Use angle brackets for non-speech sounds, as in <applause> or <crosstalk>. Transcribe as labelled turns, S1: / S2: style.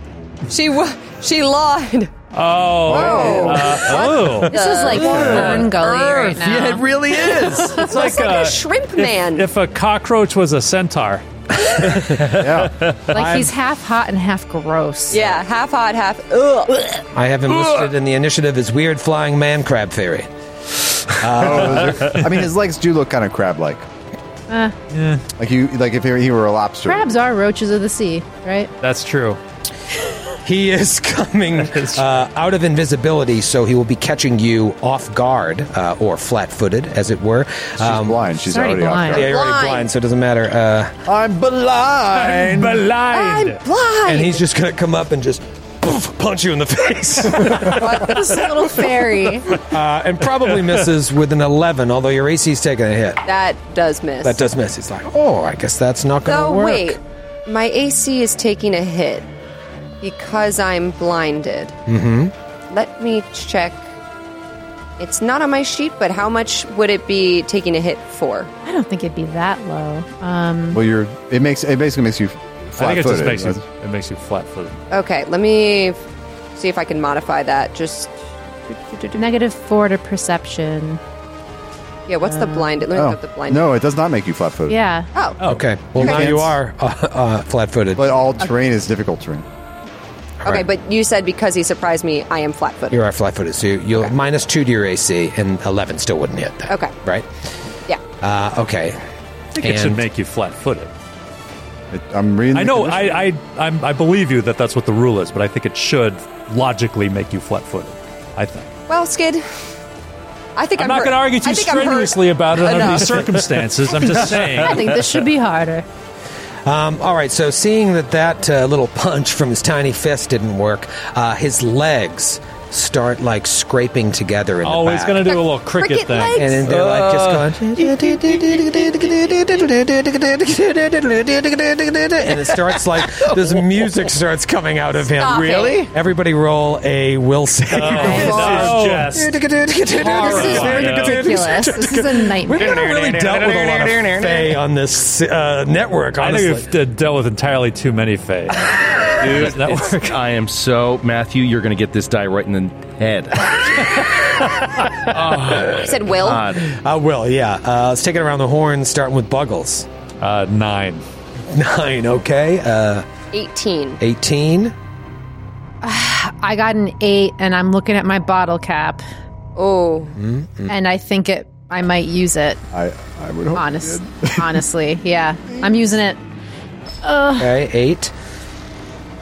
S1: She wa- she lied.
S2: Oh.
S1: Oh.
S2: oh.
S3: This is like Fern Gully right now.
S4: Yeah, it really
S1: <laughs>
S4: is.
S3: It's
S1: It's like,
S2: like uh,
S1: a,
S2: a-
S1: shrimp man.
S2: If a cockroach was
S4: <laughs>
S2: a centaur.
S5: yeah.
S3: Like he's half hot and half gross.
S1: yeah, half hot, half ugh.
S6: I have him listed in the initiative as Weird Flying Man Crab Fairy.
S5: Oh,
S2: <laughs>
S5: those are- I mean, his legs do look kind of crab-like.
S3: Uh,
S5: Like you, like if he were a lobster.
S3: crabs are roaches of the sea, right?
S2: That's true.
S6: He is <laughs> coming uh, out of invisibility, so he will be catching you off guard uh, or flat-footed, as it were. She's
S5: blind. She's
S3: already already off blind. guard.
S6: Yeah, you're already
S3: Blind.
S6: blind, so it doesn't matter. Uh,
S5: I'm blind.
S2: blind.
S1: I'm blind.
S6: and he's just going to come up and just
S4: poof, punch
S6: <laughs>
S4: you in the face.
S1: this little fairy.
S6: Uh, and probably misses with an 11, although your AC's taking a hit.
S1: That does miss.
S6: That does miss. It's like, oh, I guess that's not going to
S1: So
S6: work.
S1: wait, my AC is taking a hit because I'm blinded.
S6: <laughs> Mm-hmm.
S1: Let me check. It's not on my sheet, but how much would it be taking a hit for?
S3: I don't think it'd be that low. Um,
S5: Well, you're. It makes. It basically makes you
S2: I
S5: flat
S2: think it just makes you,
S5: footed.
S2: it makes you flat footed.
S1: Okay, let me f- see if I can modify that. Just
S3: negative four to perception.
S1: yeah. What's the
S3: Uh,
S1: blinded? Let me look up the blinded.
S5: Oh. no, it does not make you flat footed.
S3: Yeah.
S1: Oh.
S6: Okay. Well,
S1: Okay.
S6: now you are uh, uh, flat footed.
S5: But all terrain is difficult terrain.
S1: Okay, but you said because he surprised me, I am flat footed.
S6: You are flat footed. So you- you'll minus 2 to your AC, and 11 still wouldn't hit that.
S1: Okay.
S6: Right?
S1: Yeah.
S6: Uh, okay.
S2: I think it should make you flat footed.
S5: I'm reading.
S2: I know. I I I'm, I believe you that that's what the rule is, but I think it should logically make you flat footed. I think.
S1: Well, Skid, I think
S2: I'm
S1: I'm
S2: not
S1: hurt.
S2: going to argue
S1: I
S2: too
S1: think I'm hurt.
S2: strenuously about it under
S1: Enough.
S2: these circumstances. I'm
S1: <laughs>
S2: just saying.
S3: I think this
S5: <laughs>
S3: should be harder.
S6: Um, all right, so seeing that that uh, little punch from his tiny fist didn't work, uh, his legs start like scraping together in
S2: Oh,
S6: the
S2: he's
S6: back.
S2: gonna do a little cricket Cricket thing. legs.
S6: And then they're like just
S2: Uh.
S6: going, and it
S7: <laughs>
S6: starts like this music starts coming out of him.
S7: Stop Really? it.
S6: Everybody roll a will save.
S2: Oh,
S6: <laughs>
S3: ridiculous. This is a nightmare.
S6: We've never really dealt with a lot of Faye on this uh, network.
S2: I
S6: Honestly,
S2: think we've d- dealt with entirely too many
S4: <laughs>
S2: Faye.
S4: Dude, it's- I am so Matthew. You're going to get this die right in the head.
S3: <laughs>
S1: You said Will?
S6: Uh, Will, yeah. Uh, let's take it around the horn, starting with Buggles.
S2: Uh, nine.
S6: Nine, okay. Uh,
S1: 18.
S6: 18.
S3: I got an eight, and I'm looking at my bottle cap.
S1: Oh.
S3: And I think it. I might use it.
S5: I I would hope.
S3: Honest, <laughs> honestly, yeah. I'm using it. Ugh.
S6: Okay, eight.